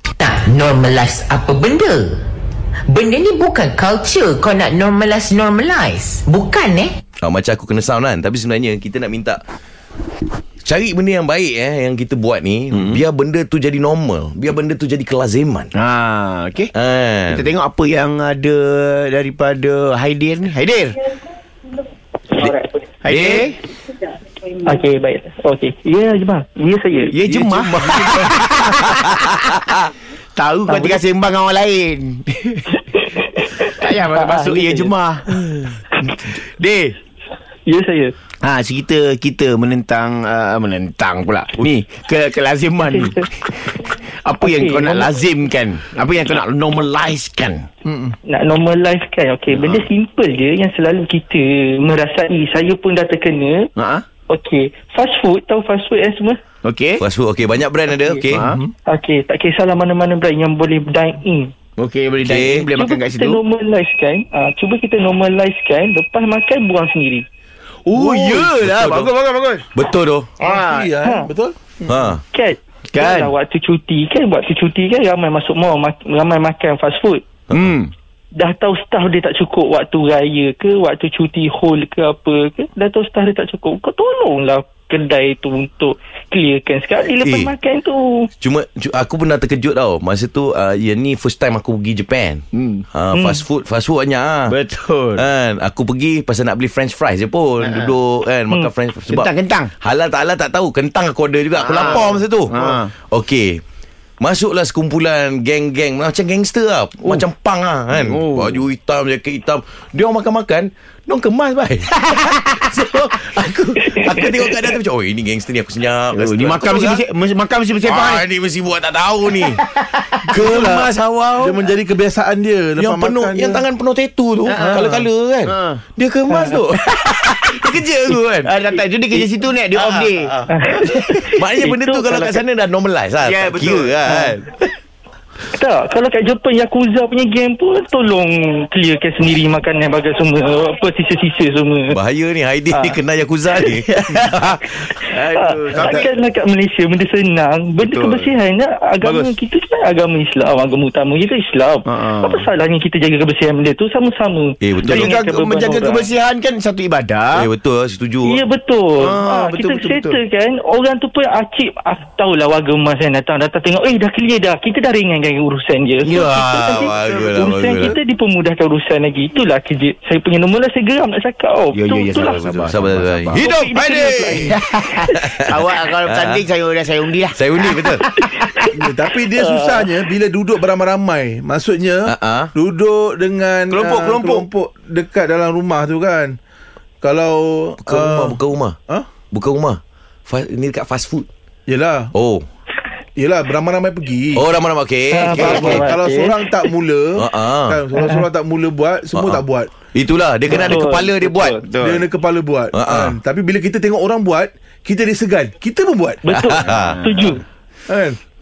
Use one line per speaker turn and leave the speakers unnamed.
Tak normalize apa benda Benda ni bukan culture Kau nak normalize-normalize Bukan eh
Ah, macam aku kena sound kan. Tapi sebenarnya kita nak minta cari benda yang baik eh yang kita buat ni hmm. biar benda tu jadi normal, biar benda tu jadi kelaziman.
Ha, okey.
Ha.
Kita tengok apa yang ada daripada Haidir ni. Haidir.
Alright.
Haidir.
Okey, baik. Okey. Ya, Jemah. Ya, saya.
Ya jemah. Tahu kau tengah sembang dengan orang lain. tak payah masuk,
Ah,
masuk
ya
ya
je.
jemah. Deh.
Ya, saya.
Ha, cerita kita menentang uh, menentang pula. Ni ke kelaziman ni. Apa yang
Okey,
kau nak
normal-
lazimkan? Apa yang kau nak normalizekan?
Nak normalize
Ya.
kan. Okey, benda simple je yang selalu kita merasai. Saya pun dah terkena.
Ha?
Okey, fast food. Tahu fast food eh semua?
Okey.
Fast food okey banyak brand ada okey.
Ha?
Okey, tak kisahlah mana-mana brand yang boleh dine in.
Okey, boleh
Okey.
okay. boleh makan kat situ.
kita normalize kan. Ah, cuba kita normalize kan. Lepas makan, buang sendiri.
Oh,
betul,
yelah. Bagus,
betul.
bagus, bagus.
Betul tu.
Ah,
Ha.
Betul?
Ha.
Kan?
Kan.
Dah waktu cuti kan. Waktu cuti kan ramai masuk mall. Mak- ramai makan fast food.
Hmm.
dah tahu staff dia tak cukup waktu raya ke waktu cuti whole ke apa ke dah tahu staff dia tak cukup kau tolonglah kedai tu untuk clearkan sekali lepas
Eh.
makan tu
Cuma cu- aku pernah terkejut tau. Masa tu uh, yang ni first time aku pergi Japan.
Hmm.
Ha, fast food, fast food banyak ah.
Betul.
Kan aku pergi pasal nak beli french fries je pun
Ha.
duduk kan
Hmm.
makan french fries sebab
Kentang, kentang.
halal tak halal tak tahu kentang aku order juga aku lapar masa tu
Ah.
okey Masuklah sekumpulan geng-geng Macam gangster lah oh. Macam punk lah kan oh.
Oh.
Baju hitam, jaket hitam Dia orang makan-makan Dia orang kemas bhai So aku Aku tengok keadaan tu macam Oh ini gangster ni aku senyap
Oh, ni makan mesti bersih, mesti- makan mesti
Eh,
bersepah.
Ah,
ni.
ni mesti buat tak tahu ni Kemas awal
Dia menjadi kebiasaan dia lepas
yang penuh
makan
yang
dia. Ah,
tangan penuh tatu tu kala-kala kan
Ha.
dia kemas tu dia kerja tu kan
Ah, dah tak jadi kerja situ
Ah,
ni
ah,
dia off day.
maknanya benda tu
Itu
kalau kat sana dah normalize lah
Ya,
tak kira
betul.
Ah.
kan
tak kalau kat Jepun Yakuza punya game pun tolong clearkan sendiri makanan bagai semua apa sisa-sisa semua
bahaya ni Haidin ni
Ah.
kena Yakuza ni
Ah,
Aduh,
Ha, takkanlah kat Malaysia benda senang
Betul.
benda Betul. kebersihan nak agama
Bagus.
Bagus. kita kan agama Islam agama utama kita Islam
Ha, ha.
apa salahnya kita jaga kebersihan benda tu sama-sama
Eh, betul.
Jangan
menjaga,
beban
menjaga
orang.
kebersihan kan satu ibadah.
eh betul lah, setuju
Ya betul.
Ah,
Ah,
betul,
betul
betul,
kita settle kan. Orang tu pun acik ah, tahulah warga emas yang datang datang tengok eh dah clear dah. Kita dah ringankan urusan je.
Ya,
kita nanti
lah,
baguslah,
urusan
baguslah.
kita dipermudahkan urusan lagi. Itulah kerja. Saya punya nombor lah saya geram nak cakap. Oh,
Ya, ya, ya,
itulah.
sabar, sabar.
sabar sabar
sabar.
hidup
Topik dia
Haidin
kena
Awak kalau tanding saya dah saya undi lah.
saya undi betul
Ya, tapi dia susahnya bila duduk beramai-ramai. Maksudnya
Ah, ah.
duduk dengan
Kelompok,
ah,
kelompok.
kelompok dekat dalam rumah tu kan. Kalau
buka rumah buka rumah
Ha?
buka rumah Fa- ni dekat fast food
Yelah
oh
Yelah beramai-ramai pergi
oh ramai-ramai okey
Ah,
okey,
Kalau-
okey.
baik.
Kalau
okey.
seorang tak mula
Ah, ah.
kan, Seorang-seorang tak mula buat Semua
Ah, ah.
tak buat
itulah dia kena ada
Betul,
kepala dia buat
Betul.
Dia kena kepala buat
Ah, ah.
kan. Tapi bila kita tengok orang buat Kita dia segan Kita pun buat
Betul. Setuju.
kan.